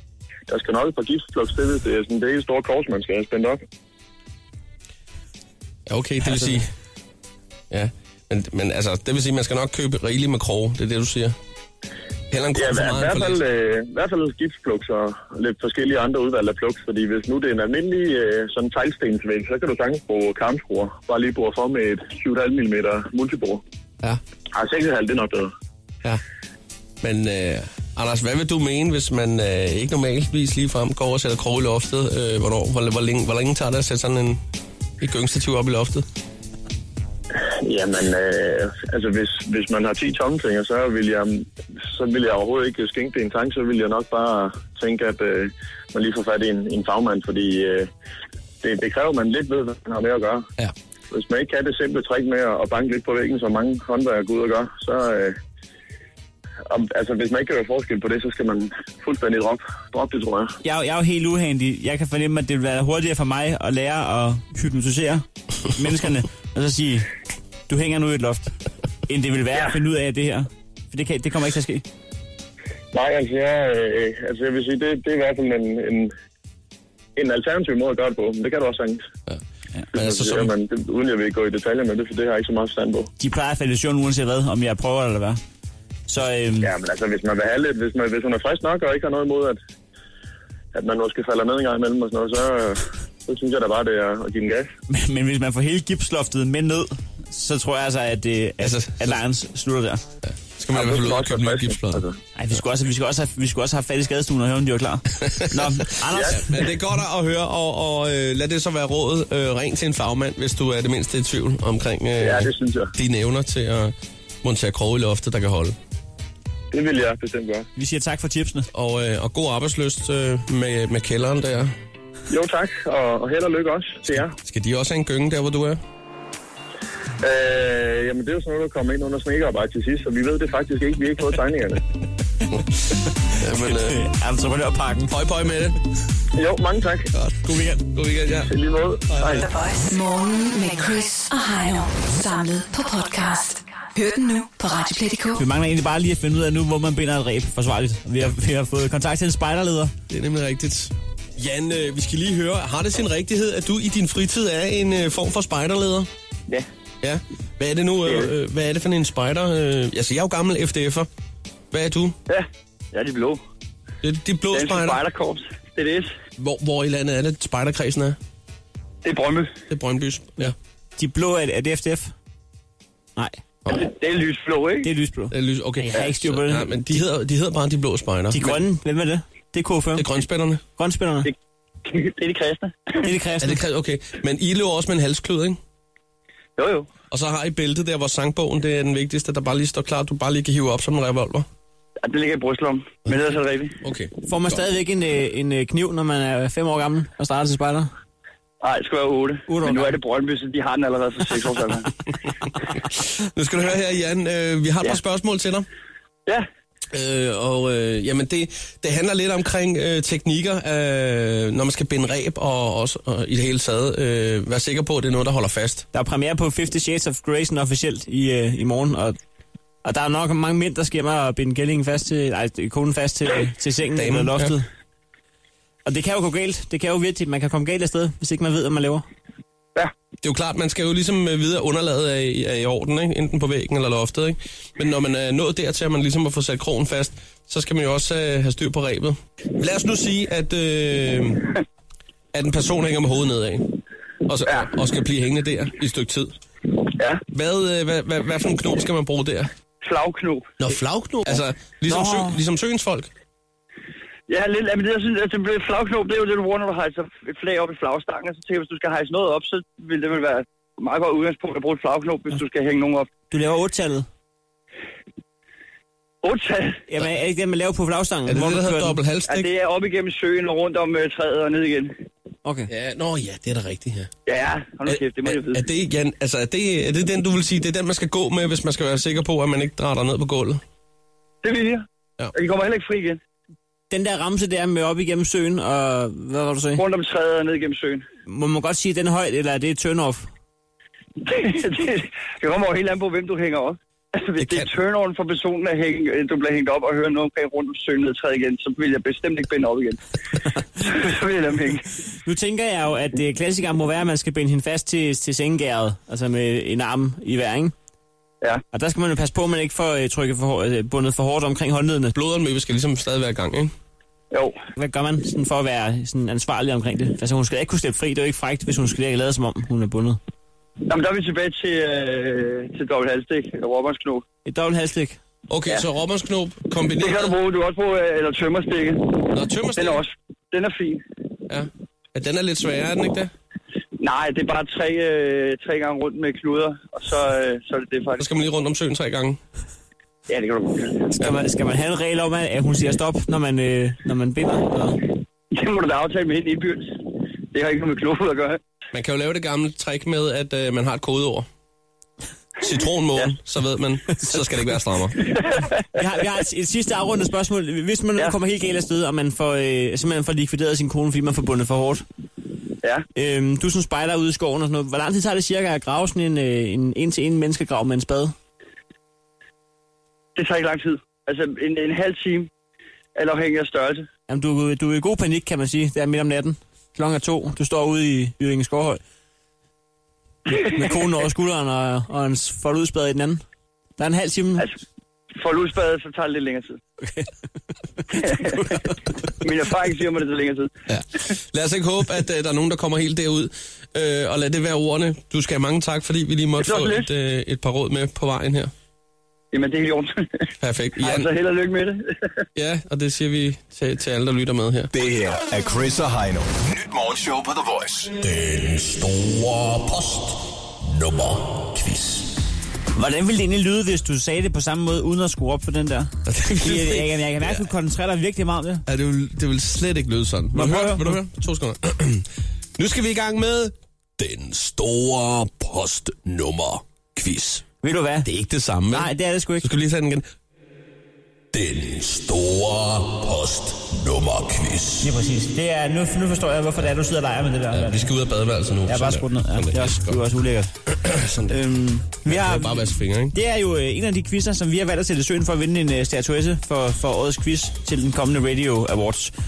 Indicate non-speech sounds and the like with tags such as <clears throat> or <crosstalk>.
der skal nok et par gipsplugs til, hvis det er sådan det hele store kors, man skal have spændt op. Ja, okay, det vil sige... Ja, men, men altså, det vil sige, man skal nok købe rigeligt med kroge, det er det, du siger. Heller en Ja, kroge for i meget hvert end for fald, lidt. øh, i hvert fald gipsplugs og lidt forskellige andre udvalg af plugs, fordi hvis nu det er en almindelig øh, sådan teglstensvæg, så kan du sagtens bruge karmskruer. Bare lige bore for med et 7,5 mm multibor. Ja, Ej, 6,5 det er nok bedre. ja. Men øh, Anders, hvad vil du mene, hvis man øh, ikke normalvis lige frem går over og sætter kroge i loftet? Øh, hvornår, hvor, hvor, længe, hvor længe tager det at sætte sådan en, et gyngstativ op i loftet? Jamen, øh, altså hvis, hvis man har 10 tommelfingre, så vil jeg, så vil jeg overhovedet ikke skænke det en tanke, så vil jeg nok bare tænke, at øh, man lige får fat i en, en fagmand, fordi øh, det, det kræver, at man lidt ved, hvad man har med at gøre. Ja. Hvis man ikke kan det simple trick med at at banke lidt på væggen, som mange håndværkere går ud og gør, så... Øh, om, altså, hvis man ikke kan gøre forskel på det, så skal man fuldstændig droppe drop det, tror jeg. Jeg, er jo- jeg er jo helt uhandig. Jeg kan fornemme, at det vil være hurtigere for mig at lære at <laughs> hypnotisere menneskerne, og så sige, du hænger nu i et loft, end det vil være at finde ud af det her. For det, kan, det kommer ikke til at ske. Nej, altså jeg, øh, altså jeg vil sige, det, det er i hvert fald en, en, en alternativ måde at gøre det på, men det kan du også sagtens. Ja. Ja. Men altså, så... man, det, uden jeg vil gå i detaljer med det, for det har jeg ikke så meget stand på. De plejer at falde i søvn uanset hvad, om jeg prøver eller hvad. Så, øhm, ja, men altså, hvis man vil have lidt, hvis, man, hvis hun er frisk nok og ikke har noget imod, at, at man måske falder ned en gang imellem og sådan noget, så, øh, så synes jeg da bare, det er at give den gas. Men- <laughs> Men hvis man får hele gipsloftet med ned, så tror jeg altså, at, det, at, at Lions slutter der. Skal man i hvert fald ud og købe nye Altså. gipsplader? Ej, vi skulle også, vi skulle også, have, vi skulle også have fat i skadestuen og høre, om de var <laughs> klar. Nå, Anders, Ja, men det er godt at høre, og, og øh, lad det så være rådet. Øh, ring til en fagmand, hvis du er det mindste i tvivl omkring øh, ja, det synes jeg. dine evner til at montere kroge i loftet, der kan holde. Det vil jeg bestemt gøre. vi siger tak for tipsene. Og, øh, og god arbejdsløst øh, med, med kælderen der. Jo tak, og, og held og lykke også til jer. Skal de også have en gynge der, hvor du er? Øh, jamen det er jo sådan noget, der kommer ind under snekearbejde til sidst, så vi ved det faktisk ikke. Vi har ikke fået tegningerne. Jamen, øh, Entreprenørparken. Pøj, pøj med det. Jo, mange tak. Godt. God weekend. God weekend, ja. I lige måde. Hej. Morgen med Chris og Heino. Samlet på podcast. Hør den nu på Radioplay.dk. Vi mangler egentlig bare lige at finde ud af nu, hvor man binder et ræb forsvarligt. Vi har, vi har fået kontakt til en spejderleder. Det er nemlig rigtigt. Jan, øh, vi skal lige høre, har det sin rigtighed, at du i din fritid er en øh, form for spejderleder? Ja. Ja. Hvad er det nu? Det er Øh, øh, hvad er det for en spejder? Øh, altså, jeg er jo gammel FDF'er. Hvad er du? Ja, jeg er de blå. Det er de blå Danske spejder. Spejderkorps. Det er det. Hvor, hvor i landet er det, spejderkredsen er? Det er Brømme. Det er Brøndbys. Ja, De blå, er, er det FDF? Nej, Det er lysblå, ikke? det er lysblå. det er lys. Okay. Jeg har ikke styr på Så- det. Nej, men de hedder, de hedder bare de blå spejder. De grønne, hvem er det? Det er KFM. Det er grønspænderne. Grønspænderne. Det Det er de kristne. er det Er kristne. det kred- Okay. Men I løber også med en halsklød, ikke? Jo, jo. Og så har I bæltet der, hvor sangbogen det er den vigtigste, der bare lige står klar, du bare lige kan hive op som en revolver. Ja, det ligger i brystlommen. Men ellers er det rigtigt. Okay. Får man stadigvæk en, øh, en øh, kniv, når man er fem år gammel og starter til spejder? Nej, det skulle være 8. Otte år Men nu er gammel. det Brøndby, så de har den allerede for 6 år siden. Nu skal du høre her, Jan. Øh, vi har et par Ja. spørgsmål til dig. Ja, Øh, og øh, jamen det, det handler lidt omkring øh, teknikker, øh, når man skal binde ræb og, også, og i det hele taget. Øh, vær sikker på, at det er noget, der holder fast. Der er premiere på 50 Shades of Grey'en officielt i, øh, i morgen, og, og der er nok mange mænd, der skal hjem og binde gællingen fast til, nej, konen fast til, øh, til sengen Damen, Damen, eller loftet. Ja. Og det kan jo gå galt. Det kan jo virkelig, man kan komme galt afsted, hvis ikke man ved, hvad man laver. Det er jo klart, man skal jo ligesom øh, vide, at underlaget er i, er i orden, ikke? enten på væggen eller loftet. Ikke? Men når man er nået dertil, at man ligesom har fået sat krogen fast, så skal man jo også øh, have styr på ræbet. Lad os nu sige, at, øh, at en person hænger med hovedet nedad, og, så, og skal blive hængende der i et stykke tid. ja. Hvad, øh, hvad, hvad, hvad for en knop skal man bruge der? Slagknop. Nå, flagknop? Altså, ligesom, sø, Nå. ligesom søens folk? Ja, lidt, men det, jeg synes, at det blev flagknop, det er jo det, du bruger, når du hejser et flag op i flagstangen. Og så tænker jeg, hvis du skal hejse noget op, så vil det vel være et meget godt udgangspunkt at bruge et flagknop, hvis du skal hænge nogen op. Du laver otte-tallet. 8 Jamen, er det ikke det, man laver på flagstangen? Er det hvor det, man der hedder kører den? dobbelt Ja, halvstik? det er op igennem søen og rundt om øh, træet og ned igen. Okay. Ja, nå ja, det er da rigtigt, ja. Ja, hold nu kæft, det må jeg Er, vide. er, det, Jan, altså, er, det, er det den, du vil sige, det er den, man skal gå med, hvis man skal være sikker på, at man ikke drætter ned på gulvet? Det vil jeg. Ja. Og de kommer heller ikke fri igen. Den der ramse der med op igennem søen, og hvad var du sagde? Rundt om træet og ned igennem søen. <laughs> Må man godt sige, at den er højt, eller er det et turn-off? det, det kommer jo helt an på, hvem du hænger op. <laughs> Altså, hvis Det det, det er kan- turn-on for personen, at hænge, øh, du bliver hængt op og hører noget omkring rundt om søen ned træet igen, så vil jeg bestemt ikke binde op igen. så vil jeg lade dem hænge. Nu tænker jeg jo, at øh, klassikeren må være, at man skal binde hende fast til, til sengegæret, altså med en arm i hver, ikke? Ja. Og der skal man jo passe på, at man ikke får øh, trykket for, hår- øh, bundet for hårdt omkring håndledene. Blodåndmøbe skal ligesom stadig være i gang, ikke? Jo, Hvad gør man sådan for at være sådan ansvarlig omkring det? Altså hun skal ikke kunne slippe fri, det er jo ikke frægt, hvis hun skal ikke lade som om, hun er bundet. Jamen, der er vi tilbage til, øh, til dobbelt halvstik, eller robbersknog. Et dobbelt halsstik. Okay, ja. så robbersknop Det kan du kombineret... bruge, du kan også bruge, øh, eller tømmerstikke. Nå, Den tømmerstik, er også, den er fin. ja. ja. den er lidt sværere, er den ikke det? Nej, det er bare tre, øh, tre gange rundt med kluder, og så, øh, så er det det faktisk. Så skal man lige rundt om søen tre gange. Ja, det kan du <laughs> godt. Skal man, skal man have en regel om, at at hun siger stop, når man, øh, når man binder? Eller? Det må du da aftale med hende indbyrdes. Det har ikke noget med kloden at gøre. Man kan jo lave det gamle trick med, at øh, man har et kodeord. Citronmåne, ja. så ved man, så skal det ikke være strammer. Vi har, vi har et, et sidste afrundet spørgsmål. Hvis man ja. kommer helt galt afsted, og man får, øh, simpelthen får likvideret sin kone, fordi man får bundet for hårdt. Ja. Øhm, du som spejder ude i skoven og sådan noget. Hvor lang tid tager det cirka at grave sådan en, øh, en en-til-en menneskegrav med en spade? Det tager ikke lang tid. Altså en, en halv time, alt afhængig af størrelse. Jamen, du, du er i god panik, kan man sige. Det er midt om natten. Klokken er to. Du står ude i Jyllinge Skovhøj. Med konen over skulderen og, og en forudspade i den anden. Der er en halv time. Altså, for ludsbadet, så tager det lidt længere tid. Min erfaring siger mig, det tager længere tid. Ja. Lad os ikke håbe, at øh, der er nogen, der kommer helt derud. Øh, og lad det være ordene. Du skal have mange tak, fordi vi lige måtte Det var få så et, lidt. øh, et par råd med på vejen her. Jamen, det er helt i orden. <laughs> Perfekt. Ej, så held og lykke med det. ja, og det siger vi til, til alle, der lytter med her. Det her er Chris og Heino. Nyt morgenshow på The Voice. Den store post nummer quiz. Hvordan ville det egentlig lyde, hvis du sagde det på samme måde, uden at skrue op for den <laughs> der? Fordi jeg, jeg, jeg, jeg kan mærke, at du koncentrerer dig virkelig meget om det. Ja, det, vil, det vil slet ikke lyde sådan. Vil Nå, du prøv høre? at Vil du høre? To sekunder. <clears throat> nu skal vi i gang med den store postnummer quiz. Ved du hvad? Det er ikke det samme, vel? Nej, det er det sgu ikke. Så skal vi lige tage den igen. Den store postnummer quiz. Ja, præcis. Det er, nu, nu forstår jeg, hvorfor det er, du sidder og leger med det der. Ja, vi skal ud af badeværelset nu. Jeg har bare skruet ned. Ja, Sådan det er der. også, det er også ulækkert. <clears throat> Sådan der. Øhm, vi Det har, er bare at vaske fingre, ikke? det er jo øh, en af de quizzer, som vi har valgt at sætte i søen for at vinde en øh, statuette for, for årets quiz til den kommende Radio Awards.